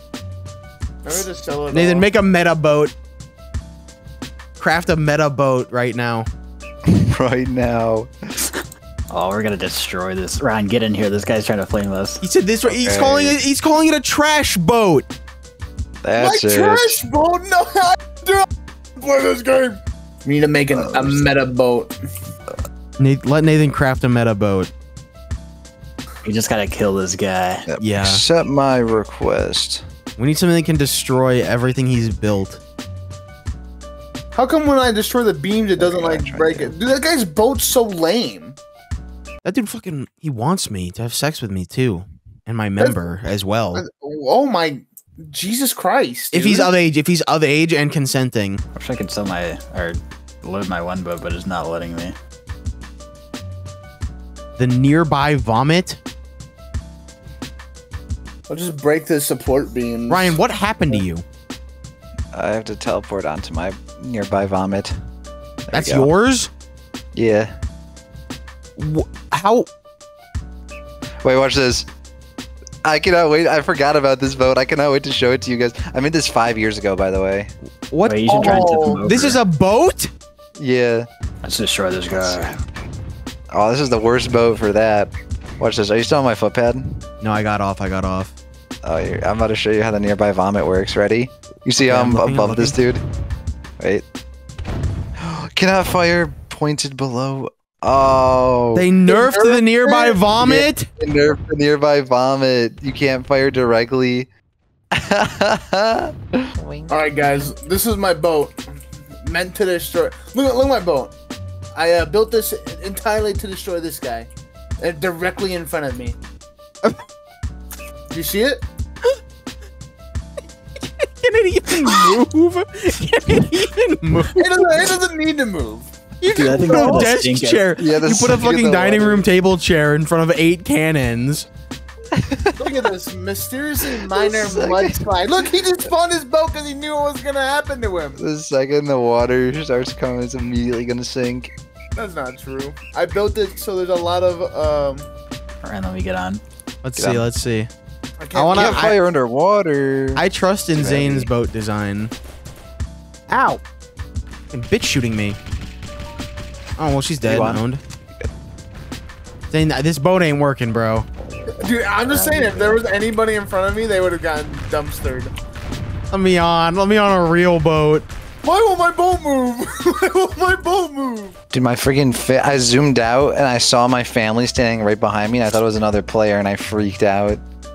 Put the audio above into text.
Let me just sell it Nathan, all. make a meta boat. Craft a meta boat right now. right now. Oh, we're gonna destroy this. Ryan, get in here. This guy's trying to flame us. He said this. He's calling it. He's calling it a trash boat. That's My it. trash boat! No, I do play this game! We need to make an, a meta boat. Nate, let Nathan craft a meta boat. We just gotta kill this guy. Yep. Yeah. Accept my request. We need something that can destroy everything he's built. How come when I destroy the beams it doesn't Okay, like break it? Dude, that guy's boat's so lame. That dude fucking. He wants me to have sex with me too, and my member as well. Oh my Jesus Christ. If he's of age, if he's of age and consenting. I wish I could sell my or load my one boat, but it's not letting me. The nearby vomit. I'll just break the support beams. Ryan, what happened to you? I have to teleport onto my nearby vomit. There That's go. yours. Yeah. Wh- How? Wait, watch this. I cannot wait. I forgot about this boat. I cannot wait to show it to you guys. I made this five years ago, by the way. What? Wait, you should try and tip Oh, him over. This is a boat. Yeah. Let's destroy this guy. Oh, this is the worst boat for that. Watch this. Are you still on my footpad? No, I got off. I got off. Oh, you're, I'm about to show you how the nearby vomit works. Ready? You see Yeah, I'm I'm, looking, I'm above this dude? Wait. Cannot fire pointed below. Oh. They nerfed the nerfed nearby it? vomit. They nerfed the nearby vomit. You can't fire directly. Alright guys, this is my boat. Meant to destroy look look at my boat. I uh, built this entirely to destroy this guy. Uh, directly in front of me. Do you see it? Can it even move? Can it even move? It doesn't, it doesn't need to move. You Dude, I put a desk chair. Yeah, you put a fucking dining water. room table chair in front of eight cannons. Look at this mysteriously minor mudslide. Look, he just spawned his boat because he knew what was gonna happen to him. The second the water starts coming, it's immediately gonna sink. That's not true. I built it so there's a lot of um. And then we get on. Let's Get see. on. Let's see. I, can't I wanna- Can't fire underwater. I trust in Ready. Zane's boat design. Ow! Fucking bitch shooting me. Oh well, she's dead. You. Owned. Zane, this boat ain't working, bro. Dude, I'm just saying, if there was anybody in front of me, they would have gotten dumpstered. Let me on. Let me on a real boat. Why won't my boat move? Why won't my boat move? Dude, my freaking fit. I zoomed out and I saw my family standing right behind me. And I thought it was another player, and I freaked out.